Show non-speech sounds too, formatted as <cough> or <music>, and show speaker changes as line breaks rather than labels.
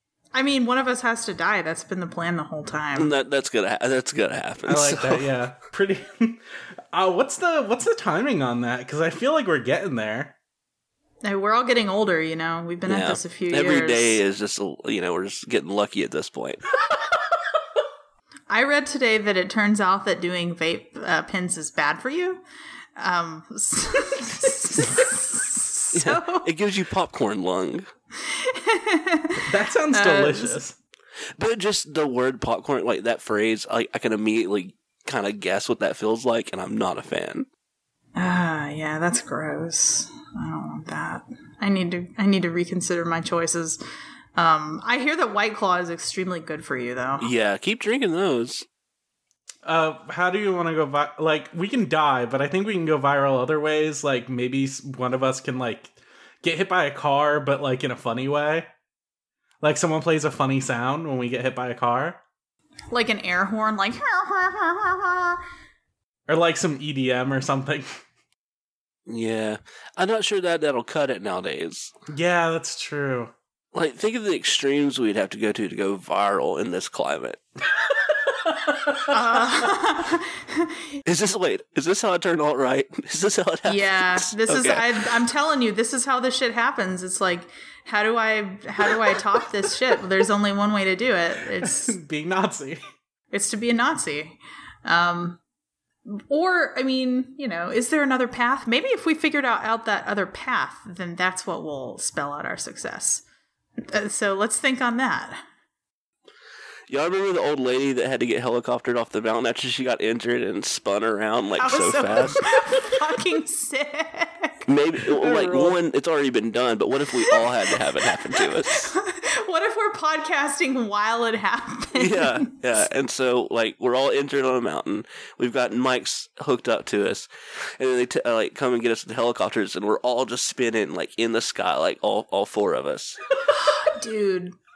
i mean one of us has to die that's been the plan the whole time
Mm, That that's gonna ha- that's gonna happen.
I like
<laughs> So-
that. Yeah, pretty. <laughs> uh, what's the what's the timing on that? Because I feel like we're getting there.
Hey, we're all getting older you know we've been at
Yeah.
this a few
Every
years
day is just a- you know we're just getting lucky at this point.
i read today that it turns out that doing vape uh, pins is bad for you um <laughs> so
It gives you popcorn lung,
That sounds
Uh,
delicious.
but just the word popcorn, like that phrase, I, I can immediately kind of guess what that feels like, and I'm not a fan.
Ah, yeah, that's gross. I don't want that. I need to I need to reconsider my choices. Um, I hear that White Claw is extremely good for you, though.
Yeah, keep drinking those.
Uh, how do you want to go? Vi- like we can die, but I think we can go viral other ways. Like maybe s- one of us can like get hit by a car, but like in a funny way. Like someone plays a funny sound when we get hit by a car,
Like an air horn, like <laughs>
or like some EDM or something. <laughs>
Yeah, I'm not sure that that'll cut it nowadays.
yeah, that's true. <laughs>
Like, think of the extremes we'd have to go to to go viral in this climate.
Uh, <laughs>
Is this wait? Is this how I turned alt right? <laughs> Is this how it happens? <laughs>
yeah, this is.
Okay.
I, I'm telling you, this is how this shit happens. It's like, how do I how do I top this shit? Well, There's only one way to do it. It's
<laughs>
Being Nazi.
it's to be a Nazi. Um, or I mean, you know, is there another path? Maybe if we figured out, out that other path, then that's what will spell out our success. Uh, so let's think on that.
Y'all remember the old lady that had to get helicoptered off the mountain after she got injured and spun around like
<laughs>
so, fast?
Fucking sick.
Maybe like one, it's already been done, but what if we all had to have it happen
<laughs>
to us?
What if we're podcasting while it happens?
yeah, yeah. And so, like, we're all injured on a mountain. We've got mics hooked up to us, and then they t- uh, like come and get us in helicopters, and we're all just spinning like in the sky, like all all four of us.
Dude.